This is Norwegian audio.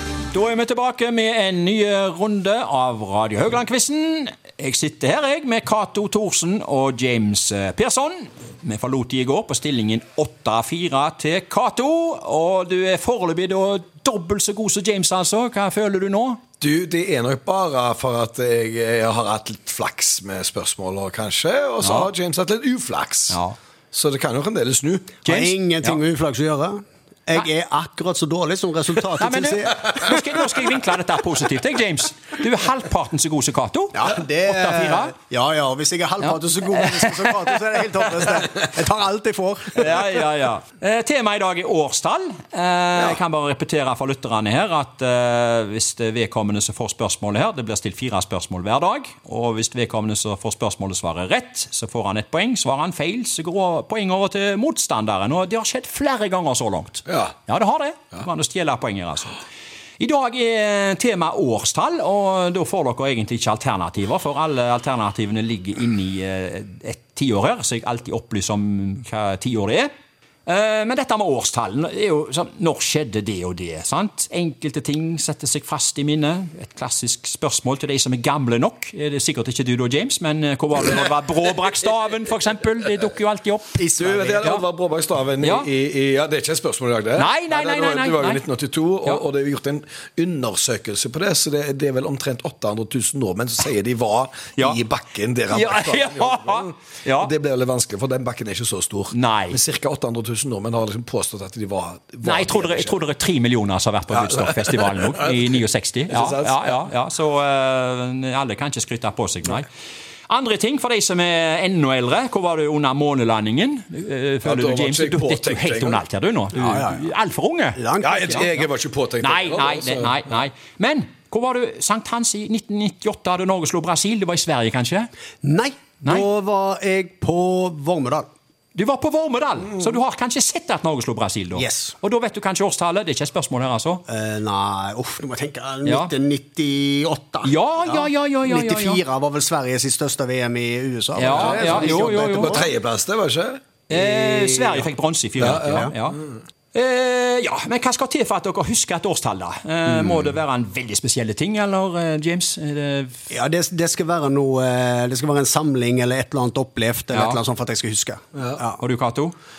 Da er vi tilbake med en ny runde av Radio Haugland-quizen. Jeg sitter her jeg, med Cato Thorsen og James eh, Persson. Vi forlot de i går på stillingen 8-4 til Cato. Og du er foreløpig da dobbelt så god som James, altså. Hva føler du nå? Du, det er nok bare for at jeg, jeg har hatt litt flaks med spørsmålene, kanskje. Og så Ja. har James hatt litt uflaks. Ja. Så det kan jo fremdeles snu. Ja. Har ingenting med uflaks å gjøre. Jeg er akkurat så dårlig som Nei, resultatet men du, tilsier. nå, skal, nå skal jeg vinkle dette positivt, jeg, James. Du er halvparten så god som Cato. Ja, det, 8-4. ja, ja, hvis jeg er halvparten så god menneske som prater, så er det helt håpløst. Jeg tar alt jeg får. ja, ja, ja. Eh, temaet i dag er årstall. Eh, Jeg kan bare repetere for lytterne her at eh, hvis det er vedkommende som får spørsmålet her, det blir stilt fire spørsmål hver dag, og hvis vedkommende som får spørsmålet svarer rett, så får han et poeng. Svarer han feil, så går poenget over til motstanderen, og det har skjedd flere ganger så langt. Ja. Ja, det har det. Det går an å stjele poeng her, altså. I dag er tema årstall, og da får dere egentlig ikke alternativer, for alle alternativene ligger inni eh, et tiår her, så jeg alltid opplyser om hva tiår det er. Eh, Men dette med årstall er jo sånn Når skjedde det og det? sant? Enkelte ting setter seg fast i minnet. Et klassisk spørsmål til de som er gamle nok. Er det sikkert ikke du da, James, men eh, hvor var det når det var Bråbrakk-staven, f.eks.? Det dukker jo alltid opp. I Det Sverige. er Oddvar Bråberg Staven i, Ja. i, i Ja, det er ikke et spørsmål i dag, det. Nei, nei, nei, det var- nei, nei, Det var jo nei. 1982, og, Ja. og det er gjort en undersøkelse på det, så det, det er vel omtrent 800 000 nordmenn som sier de var Ja. i bakken der han Ja, ble staven i ja. Oppland. Ja. Og Det blir veldig vanskelig, for den bakken er ikke så stor. Nei. Men ca. 800 000 nordmenn har liksom påstått at de var, var Nei, jeg tror, det, jeg tror det er tre millioner som har vært på Woodstock-festivalen òg, i 69. Ja, Ikke sant? ja, ja, ja. Så eh, alle kan ikke skryte på seg, nei. Andre ting for de som er enda eldre. Hvor var du under månelandingen? Eh, da Føler var du, James, ikke jeg du påtenkt dette er jo helt engang. under alt her, du nå. Du Ja, ja, ja. du er altfor unge. Langt Ja, vekk, jeg, ja. jeg var ikke påtenkt. Nei, heller, nei, altså. det- nei, nei. Men hvor var du sankthans i 1998 da Norge slo Brasil? Det var i Sverige, kanskje? Nei, Nei. da var jeg på Vormedal. Du var på Vormedal, så du har kanskje sett at Norge slo Brasil da? Yes. Og da vet du kanskje årstallet? Det er ikke et spørsmål her, altså? Eh, nei, uff, nå må jeg tenke. Ja. 1998. Ja, ja, ja, ja, ja, ja, ja. 94 var vel Sveriges største VM i USA. var det Ja, ikke det? ja, Som de jo, jobbet jo, jo. Det etterpå. var tredjeplass, det, var ikke? Eh, Sverige fikk bronse i 94. Ja, Ja, ja. Eh, ja, men Hva skal til for at dere husker et årstall? da? Eh, Må det være en veldig spesielle ting, eller eh, James? Er det Ja, det, det, skal være noe, eh, det skal være en samling eller et eller annet opplevd eller Ja. et eller annet sånt for at jeg skal huske. Ja. Og du, Cato?